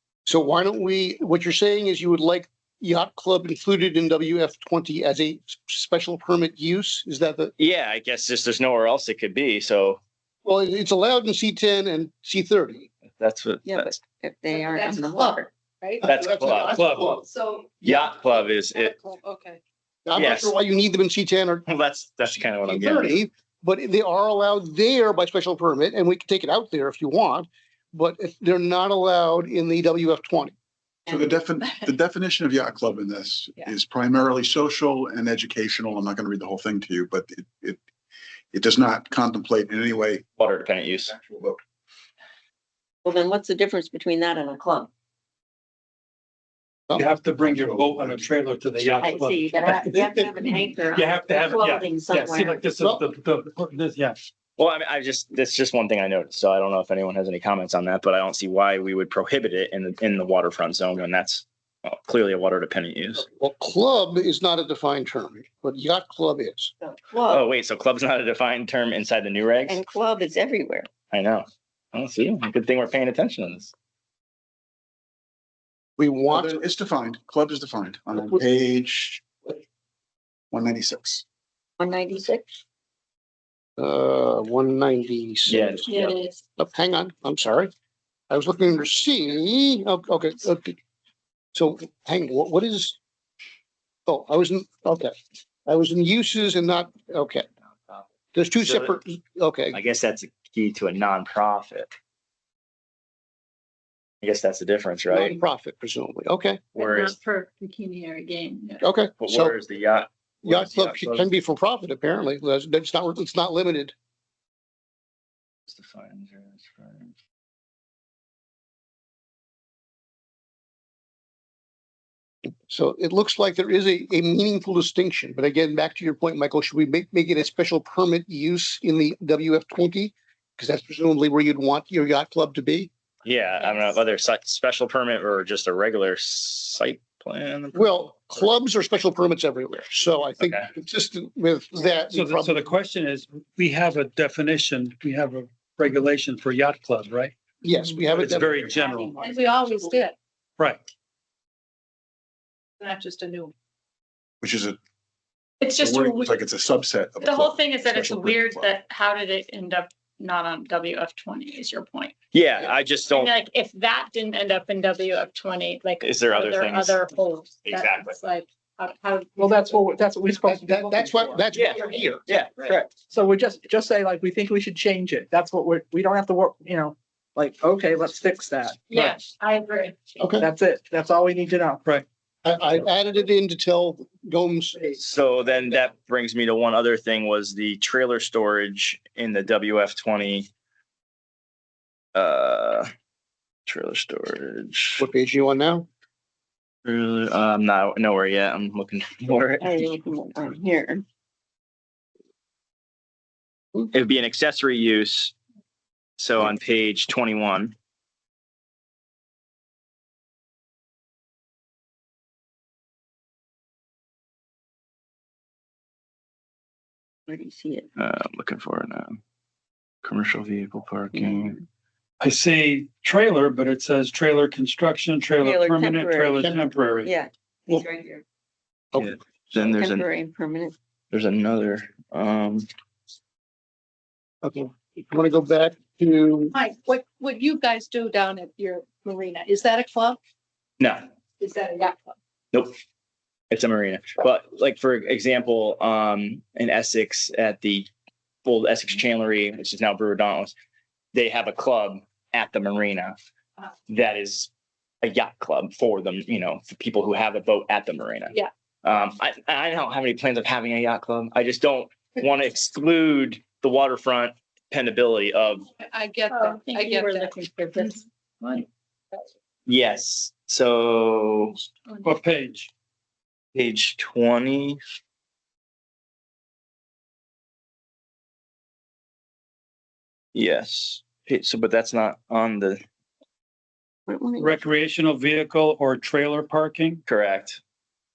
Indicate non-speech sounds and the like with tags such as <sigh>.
so why don't we, what you're saying is you would like yacht club included in WF twenty as a s- special permit use? Is that the, Yeah, I guess just there's nowhere else it could be. So well, it- it's allowed in C ten and C thirty. that's what, Yeah, that's, but if they aren't That's on the club, hook. Right? That's club. So. yacht club is it. Okay. I'm not Yes. sure why you need them in C ten or Well, that's, that's kind of what I'm C getting. at. thirty, but they are allowed there by special permit and we can take it out there if you want. But if they're not allowed in the WF twenty. So the defin, <laughs> the definition of yacht club in this Yeah. is primarily social and educational. I'm not going to read the whole thing to you, but it, it, it does not contemplate in any way. Water dependent use. actual vote. Well, then what's the difference between that and a club? You have to bring your boat on a trailer to the yacht I club. see, you gotta have, you have to have an anchor. You have to have it, yeah. Clothing Yeah, see, somewhere. like this is the, the, this, yeah. Well, I mean, I just, that's just one thing I noticed. So I don't know if anyone has any comments on that, but I don't see why we would prohibit it in, the in the waterfront zone when that's uh, clearly a water dependent use. Well, club is not a defined term, but yacht club is. So Club, Oh, wait, so club's not a defined term inside the new regs? and club is everywhere. I know. Oh, see, good thing we're paying attention to this. We Well, want there- It's defined, club is defined on page one ninety-six. One ninety-six? Uh, one ninety-six. Yeah. Yeah, it is. Oh, Hang on, I'm sorry. I was looking under C. Oh, Okay, okay. So hang, what, what is? Oh, I was in, okay. I was in uses and not, okay. There's two So that- separate, okay, I guess that's a key to a nonprofit. I guess that's the difference, right? nonprofit presumably. Okay, Whereas, For bikini area game. okay. but So where's the yacht? yacht where's the club can be for profit apparently. That's, that's not, it's not limited. It's defined here, it's fine. So it looks like there is a, a meaningful distinction, but again, back to your point, Michael, should we make, make it a special permit use in the WF twenty? Because that's presumably where you'd want your yacht club to be. Yeah, I don't know, Yes. whether it's site- special permit or just a regular site plan. Well, clubs are special permits everywhere, so I think Okay. consistent with that. So, the- so the question is, we have a definition, we have a regulation for yacht club, right? Yes, we have it. It's very general, As we always did, right? not just a new. Which is a, It's it's just, a w- like it's a subset of. the whole club. thing is that it's special permit weird club. that, how did it end up not on WF twenty is your point? Yeah, I just And don't, like, if that didn't end up in WF twenty, like. Is there are other things? Other holes. that Exactly. it's Like, how- how, Well, that's what, that's what we're supposed to That, be that- looking that's what, for. that's Yeah. what you're here. yeah, correct. So we're just, just say like, we think we should change it. That's what we're, we don't have to work, you know, like, okay, let's fix that. yeah, I agree. Okay, That's it. That's all we need to know. I, I added it in to tell Gomes, So then that brings me to one other thing was the trailer storage in the WF twenty. Uh, trailer storage. what page are you on now? Trailer- uh, I'm not nowhere yet. I'm looking <laughs> for it. I didn't even- I'm here. It'd be an accessory use. So on page twenty-one. Where do you see it? Uh, I'm looking for it now. Commercial vehicle parking. I say trailer, but it says trailer construction, trailer Trailer permanent, temporary. trailer temporary. Yeah. It's right here. Then there's an, Temporary and permanent. there's another, um, Okay, I want to go back to, Mike, what, what you guys do down at your marina, is that a club? no, Is that a yacht club? it's a marina. But like, for example, um, in Essex at the old Essex Mm-hmm. Chandlery, which is now Brewer Dauntless, they have a club at the marina Ah. that is a yacht club for them, you know, for people who have a boat at the marina. Yeah. Um, I, I don't have any plans of having a yacht club. I just don't want to exclude the waterfront dependability of I- I get Oh, I that, I think you get were that. looking for this one. Yes, so What page? page twenty. Yes, Pa- so but that's not on the What one is it? Recreational vehicle or trailer parking? correct.